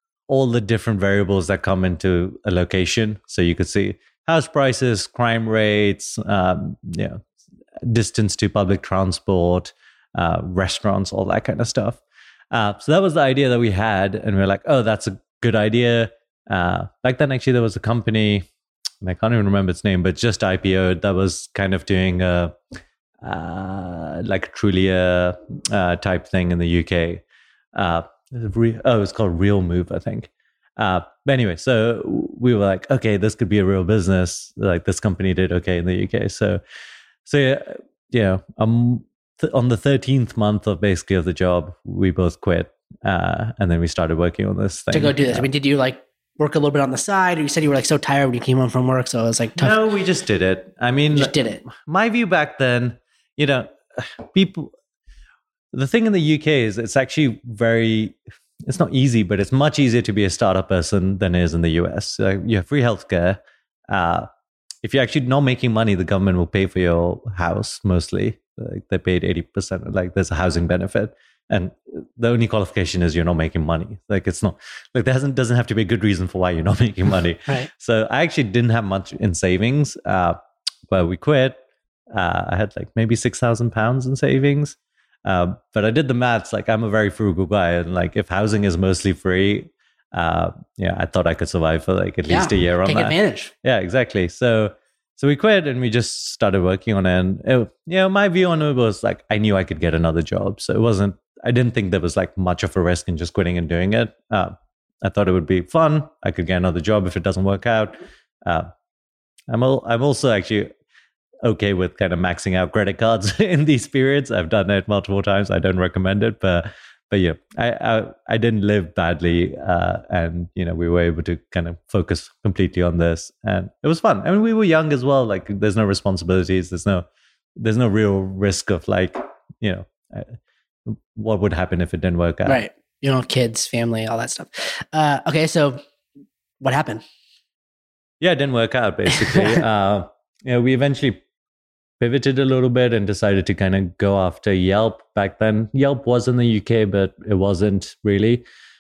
all the different variables that come into a location. So you could see house prices, crime rates, um, you know, distance to public transport, uh, restaurants, all that kind of stuff. Uh, so that was the idea that we had, and we are like, oh, that's a good idea. Uh, back then, actually, there was a company, and I can't even remember its name, but just IPO'd that was kind of doing a uh, like a Trulia uh, type thing in the UK. Oh, it's called Real Move, I think. Uh, but anyway, so we were like, okay, this could be a real business. Like this company did okay in the UK. So, so yeah, yeah. Um, th- on the thirteenth month of basically of the job, we both quit, uh, and then we started working on this thing to go do this. I mean, did you like work a little bit on the side, or you said you were like so tired when you came home from work, so it was like tough? No, we just did it. I mean, you just did it. My view back then, you know, people. The thing in the UK is it's actually very it's not easy, but it's much easier to be a startup person than it is in the US. So you have free healthcare. Uh, if you're actually not making money, the government will pay for your house mostly. Like they paid 80%, like there's a housing benefit. And the only qualification is you're not making money. Like it's not like there hasn't doesn't have to be a good reason for why you're not making money. right. So I actually didn't have much in savings, uh, but we quit. Uh, I had like maybe six thousand pounds in savings. Uh, but I did the maths. Like I'm a very frugal guy, and like if housing is mostly free, uh, yeah, I thought I could survive for like at yeah, least a year on take that. advantage. Yeah, exactly. So so we quit and we just started working on it. And it, you know, my view on it was like I knew I could get another job, so it wasn't. I didn't think there was like much of a risk in just quitting and doing it. Uh, I thought it would be fun. I could get another job if it doesn't work out. Uh, I'm al- I'm also actually okay with kind of maxing out credit cards in these periods. I've done it multiple times. I don't recommend it, but but yeah, I I, I didn't live badly, uh, and you know we were able to kind of focus completely on this, and it was fun. I mean, we were young as well. Like, there's no responsibilities. There's no there's no real risk of like you know uh, what would happen if it didn't work out. Right. You know, kids, family, all that stuff. Uh, okay, so what happened? Yeah, it didn't work out basically. uh, yeah, we eventually pivoted a little bit and decided to kind of go after Yelp back then. Yelp was in the UK, but it wasn't really.